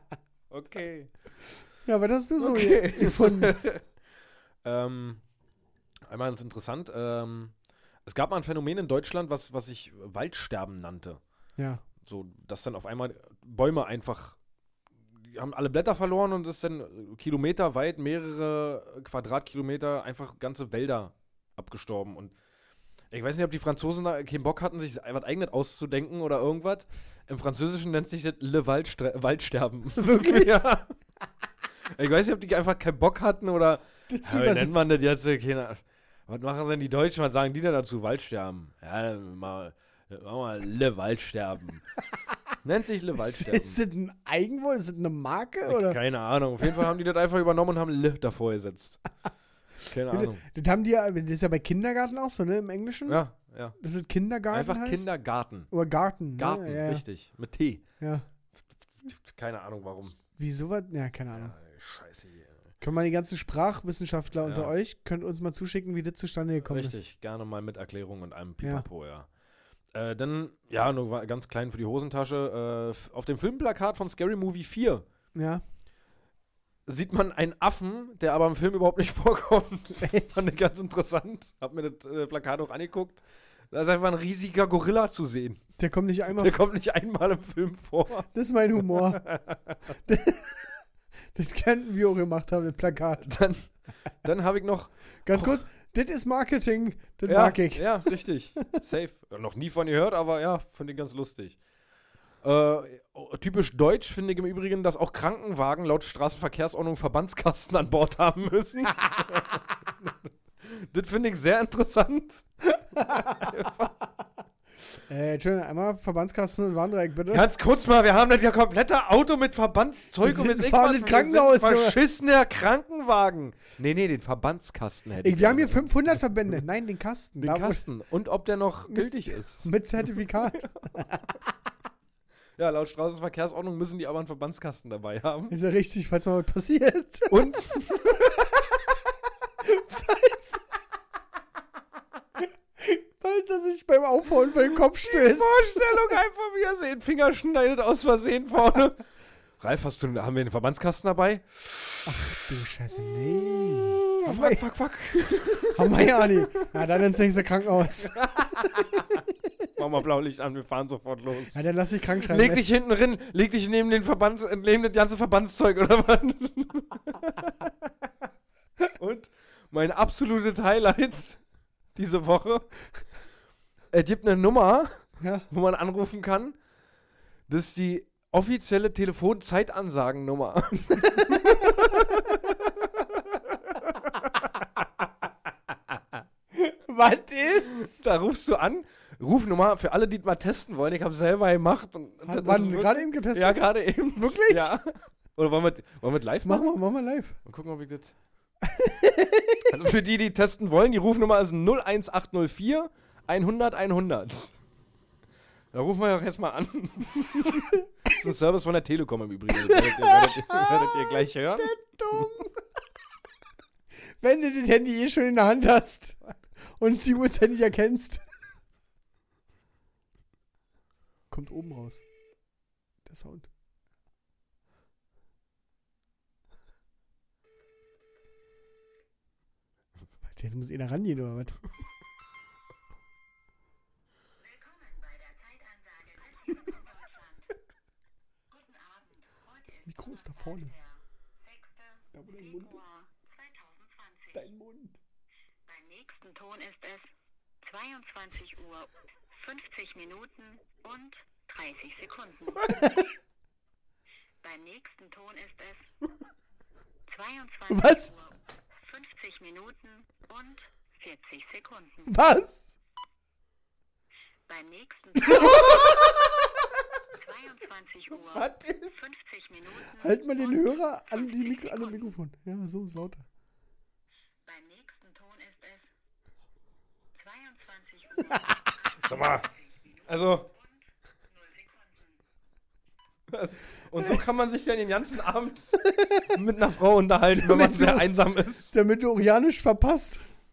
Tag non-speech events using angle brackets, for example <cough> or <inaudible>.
Okay. Ja, was hast du so Okay. ge- gefunden? <laughs> Ähm, einmal ganz interessant. Ähm, es gab mal ein Phänomen in Deutschland, was, was ich Waldsterben nannte. Ja, So, dass dann auf einmal Bäume einfach. Die haben alle Blätter verloren und es dann kilometerweit, mehrere Quadratkilometer, einfach ganze Wälder abgestorben. Und ich weiß nicht, ob die Franzosen da keinen Bock hatten, sich was eigenes auszudenken oder irgendwas. Im Französischen nennt sich das Le Waldstre Waldsterben. <laughs> wirklich? ja. Ich weiß nicht, ob die einfach keinen Bock hatten oder Das ist ja, wie nennt übersetzt. man das jetzt? äh, Keine Ahnung. Was machen denn die Deutschen? Was sagen die denn dazu? Waldsterben. Ja, mal, machen wir mal Le <laughs> Waldsterben. Nennt sich Le Ist, Waldsterben. ist das ein Eigenwort? Ist das eine Marke? Oder? Keine Ahnung. Auf jeden Fall haben die das einfach übernommen und haben Le davor gesetzt. Keine Ahnung. Das haben die ja, das ist ja bei Kindergarten auch so, ne? Im Englischen. Ja, ja. Das ist Kindergarten. Einfach heißt. Kindergarten. Oder Garten. Garten, ne? ja, ja. richtig. Mit T. Ja. Keine Ahnung warum. Wieso was? Ja, keine Ahnung. Ja, scheiße hier. Können mal die ganzen Sprachwissenschaftler Ja. unter euch, könnt uns mal zuschicken, wie das zustande gekommen Richtig, gerne mal mit Erklärung und einem Pipapo, ja. Äh, dann, ja, nur wa- ganz klein für die Hosentasche. Äh, f- auf dem Filmplakat von Scary Movie 4 ist. Ja. sieht man einen Affen, der aber im Film überhaupt nicht <laughs> vorkommt. Fand ich ganz interessant. Hab mir das äh, Plakat auch angeguckt. Da ist einfach ein riesiger Gorilla zu sehen. Der kommt nicht einmal Der kommt nicht einmal im Film vor. Das ist <laughs> mein Humor. <laughs> das könnten wir auch gemacht haben, das Plakat. Dann, dann habe ich noch. Ganz kurz, das ist Marketing, das ja, mag ich. Ja, richtig. Safe. Noch nie von gehört, aber ja, finde ich ganz lustig. Äh, typisch deutsch finde ich im Übrigen, dass auch Krankenwagen laut Straßenverkehrsordnung Verbandskasten an Bord haben <laughs> müssen. <laughs> das finde ich sehr interessant. Äh, Entschuldigung, einmal Verbandskasten und Warndreieck, bitte. Ganz kurz mal, wir haben das ja komplette Auto mit Verbandszeug Wir sind- fahren in Krankenhaus, Junge. Verschissener Krankenwagen. Nee, nee, den Verbandskasten hätte ich, wir haben gerne. hier 500 Verbände. Nein, den Kasten. den Da, wo- Kasten. Und ob der noch Mit- gültig ist. Mit Zertifikat. Ja, laut Straßenverkehrsordnung müssen die aber einen Verbandskasten dabei haben. Ist ja richtig, falls mal was passiert. <laughs> Und Falls er sich beim Aufhauen beim Kopf stößt. Vorstellung einfach, wie er sich den Finger schneidet aus Versehen vorne. Ralf, hast du, haben wir den Verbandskasten dabei? Du Scheiße, nee. Oh, fuck, fuck, fuck. Haben wir ja nicht. Ja, dann ins nächste Krankenhaus. Mach mal Blaulicht an, wir fahren sofort los. Ja, dann lass dich krank schreiben. Leg dich hinten rin, leg dich neben den Verband, neben das ganze Verbandszeug, oder was? Und mein absolutes Highlight <laughs> diese Woche. Es gibt eine Nummer, Ja. wo man anrufen kann. Das ist die offizielle <laughs> Telefonzeitansagennummer. Was ist? Da rufst du an, Rufnummer für alle, die mal testen wollen. Ich habe selber gemacht. Und Hat das ist man wirklich- gerade eben getestet? Ja, gerade eben. Wirklich? Ja. Oder wollen wir, wollen wir das live Machen wir, machen wir live. Mal gucken, ob ich das. <laughs> also für die, die testen wollen, die Rufnummer ist 01804 100 100. Da rufen wir doch jetzt mal an. das ist ein Service von der Telekom im Übrigen. Das werdet ihr, werdet ihr, werdet ihr gleich hören. dumm. <laughs> Wenn du das Handy eh schon in der Hand hast und die Uhrzeit nicht erkennst. Kommt oben raus. Der Sound. Warte, Jetzt muss einer rangehen, oder was? Willkommen bei der Zeitansage des Telekom <laughs> Deutschland. Guten Abend. Heute ist Mikro ist da vorne. der Da, 6. wo dein Mund ist. Februar 2020. Dein Mund. Beim nächsten Ton ist es 22 Uhr 50 Minuten und 30 Sekunden. <laughs> Beim nächsten Ton ist <laughs> es 22 Was? Uhr 50 Minuten und 40 Sekunden. Was? <laughs> Beim nächsten Tag. 22 Uhr. Was? 50 Minuten. Halt mal den und Hörer an, die 50 Mikro an das Sekunden. Mikrofon. Ja, so ist lauter. Beim nächsten Ton ist es 22 Uhr. Sag mal. Also. Und so kann man sich dann den ganzen Abend mit einer Frau unterhalten, wenn man Damit sehr du- einsam ist. Damit du Orianisch verpasst.